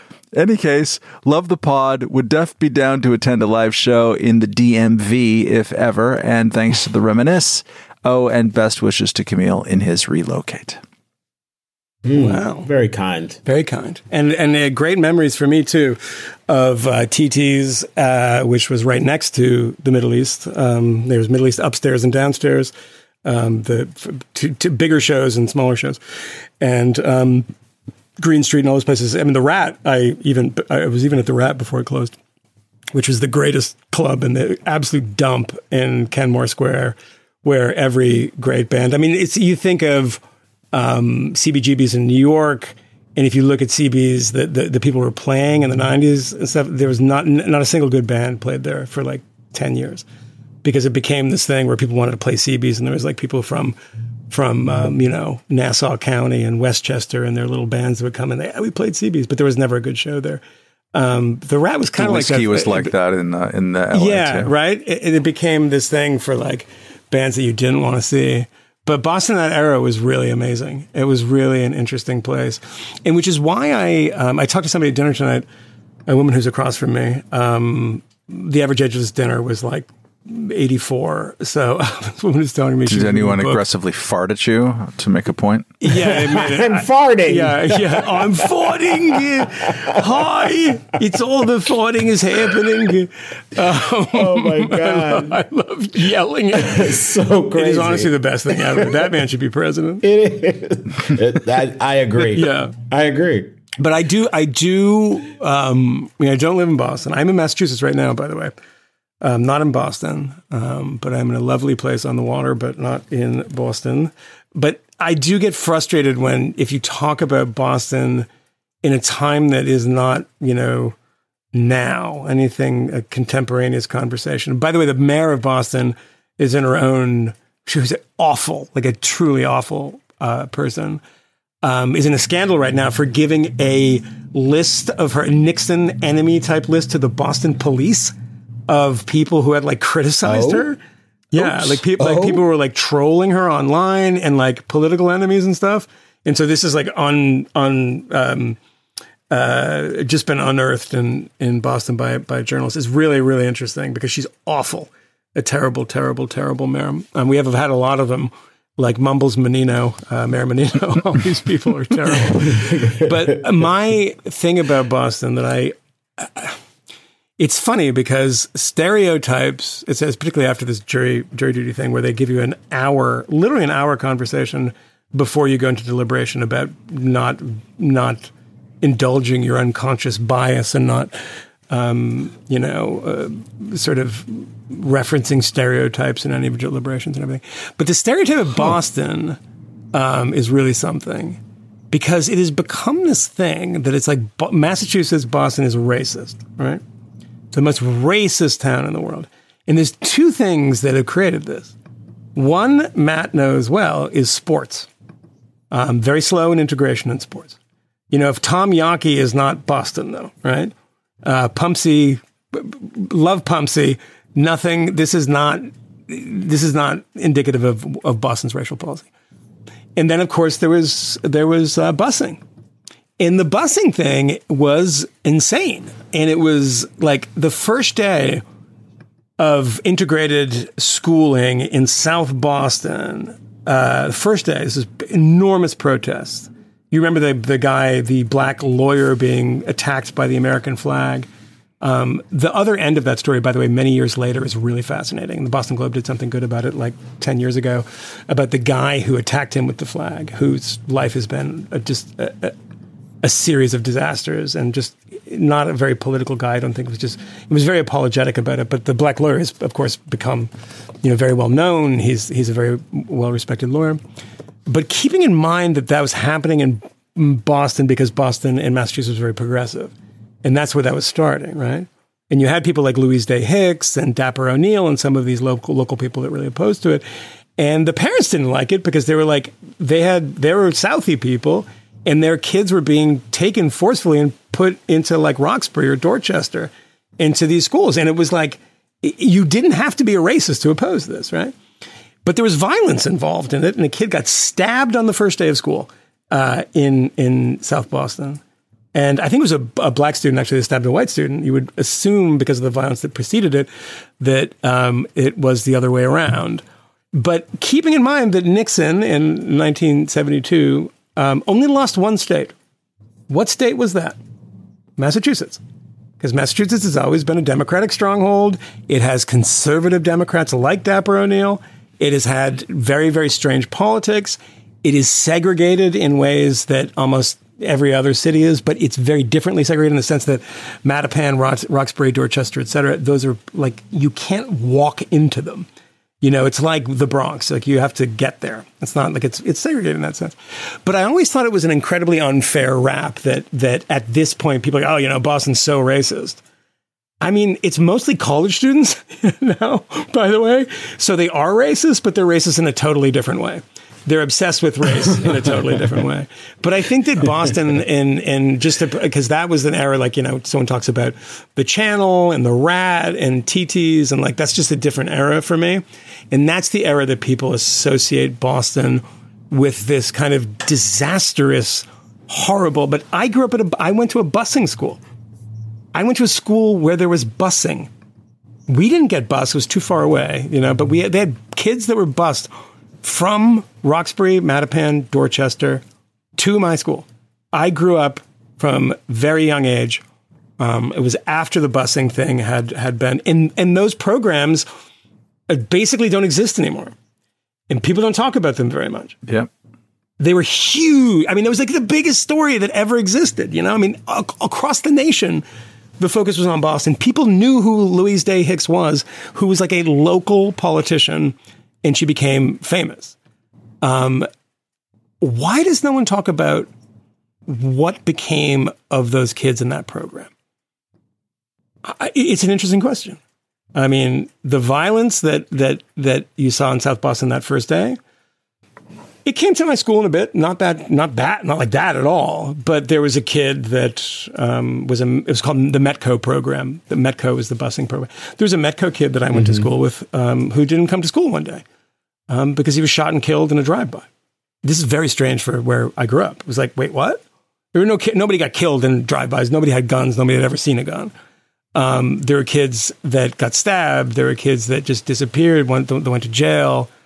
Any case, love the pod. Would Def be down to attend a live show in the DMV if ever? And thanks to the reminisce. Oh, and best wishes to Kmele in his relocate. Mm, wow, very kind, very kind, and and uh, great memories for me too of uh, TT's, uh, which was right next to the Middle East. Um, there was Middle East upstairs and downstairs, um, the to, to bigger shows and smaller shows, and um, Green Street and all those places. I mean, the Rat. I even I was even at the Rat before it closed, which was the greatest club and the absolute dump in Kenmore Square, where every great band. I mean, it's you think of um, CBGBs in New York. And if you look at CBs, the, the, the people were playing in the 90s and stuff, there was not, not a single good band played there for like 10 years because it became this thing where people wanted to play CBs. And there was like people from, from, um, you know, Nassau County and Westchester and their little bands that would come in. They, we played CBs, but there was never a good show there. Um, the rat was kind of like that. was like that in uh, in the LA yeah too. right. It, it, became this thing for like bands that you didn't want to see. But Boston that era was really amazing. It was really an interesting place, and which is why I um, I talked to somebody at dinner tonight, a woman who's across from me. Um, the average age of this dinner was like 84. So this woman is telling me. Did anyone aggressively fart at you to make a point? Yeah, I'm farting. Yeah, yeah, I'm farting. Hi, it's all the farting is happening. Um, oh my god, I love, I love yelling. It's so crazy. It is honestly the best thing ever. That man should be president. It is. It, I, I agree. Yeah, I agree. But I do, I do. Um, I mean, I don't live in Boston. I'm in Massachusetts right now, by the way. Um, not in Boston, um, but I'm in a lovely place on the water, but not in Boston. But I do get frustrated when, if you talk about Boston in a time that is not, you know, now, anything, a contemporaneous conversation. By the way, the mayor of Boston is in her own, she was awful, like a truly awful uh, person. Um, is in a scandal right now for giving a list of her Nixon enemy type list to the Boston police of people who had like criticized Oh? her. Yeah, Oops. like people like Oh? people were like trolling her online and like political enemies and stuff. And so this is like on on um, uh, just been unearthed in in Boston by by journalists. It's really really interesting because she's awful, a terrible, terrible, terrible mayor. And we have had a lot of them, like Mumbles Menino, uh, Mayor Menino. All these people are terrible. but my thing about Boston that I. It's funny because stereotypes, it says, particularly after this jury jury duty thing, where they give you an hour, literally an hour conversation before you go into deliberation about not not indulging your unconscious bias and not, um, you know, uh, sort of referencing stereotypes in any of your deliberations and everything. But the stereotype of Boston um, is really something because it has become this thing that it's like Massachusetts, Boston is racist, right? The most racist town in the world. And there's two things that have created this. One, Matt knows well, is sports. Um, very slow in integration in sports. You know, if Tom Yawkey is not Boston, though, right? Uh, Pumpsie, love Pumpsie. Nothing. This is not. This is not indicative of, of Boston's racial policy. And then, of course, there was there was uh, busing, and the busing thing was insane. And it was like the first day of integrated schooling in South Boston. Uh, the first day, this is enormous protest. You remember the the guy, the black lawyer, being attacked by the American flag. Um, the other end of that story, by the way, many years later, is really fascinating. The Boston Globe did something good about it like 10 years ago about the guy who attacked him with the flag, whose life has been a, just a, a, series of disasters and just not a very political guy. I don't think it was just, he was very apologetic about it. But the black lawyer has, of course, become you know, very well known. He's, he's a very well respected lawyer. But keeping in mind that that was happening in Boston because Boston and Massachusetts was very progressive. And that's where that was starting, right? And you had people like Louise Day Hicks and Dapper O'Neill and some of these local local people that were really opposed to it. And the parents didn't like it because they were like they had they were Southie people and their kids were being taken forcefully and put into like Roxbury or Dorchester into these schools. And it was like you didn't have to be a racist to oppose this, right? But there was violence involved in it, and a kid got stabbed on the first day of school uh, in in South Boston. And I think it was a, a, black student actually that stabbed a white student. You would assume because of the violence that preceded it that um, it was the other way around. But keeping in mind that Nixon in 1972 um, only lost one state. What state was that? Massachusetts. Because Massachusetts has always been a Democratic stronghold. It has conservative Democrats like Dapper O'Neill. It has had very, very strange politics. It is segregated in ways that almost every other city is, but it's very differently segregated in the sense that Mattapan, Rox- Roxbury, Dorchester, et cetera, those are like, you can't walk into them. You know, it's like the Bronx. Like you have to get there. It's not like it's it's segregated in that sense. But I always thought it was an incredibly unfair rap that that at this point people are like, oh, you know, Boston's so racist. I mean, it's mostly college students now, by the way. So they are racist, but they're racist in a totally different way. They're obsessed with race in a totally different way. But I think that Boston and and just because that was an era, like you know, someone talks about the Channel and the Rat and TTs, and like that's just a different era for me. And that's the era that people associate Boston with this kind of disastrous, horrible. But I grew up at a, I went to a busing school. I went to a school where there was busing. We didn't get bused; it was too far away, you know. But we they had kids that were bused from Roxbury, Mattapan, Dorchester to my school. I grew up from very young age. Um, it was after the busing thing had had been, and and those programs basically don't exist anymore, and people don't talk about them very much. Yeah. They were huge. I mean, it was like the biggest story that ever existed. You know, I mean, ac- across the nation, the focus was on Boston. People knew who Louise Day Hicks was, who was like a local politician, and she became famous. Um, why does no one talk about what became of those kids in that program? I, it's an interesting question. I mean, the violence that that that you saw in South Boston that first day, it came to my school in a bit. Not bad, not bad, not like that at all. But there was a kid that um, was a. It was called the Metco program. The Metco is the busing program. There was a Metco kid that I went mm-hmm. to school with um, who didn't come to school one day um, because he was shot and killed in a drive-by. This is very strange for where I grew up. It was like, wait, what? There were no ki- nobody got killed in drive-bys. Nobody had guns. Nobody had ever seen a gun. Um, there were kids that got stabbed. There were kids that just disappeared. Went that went to jail.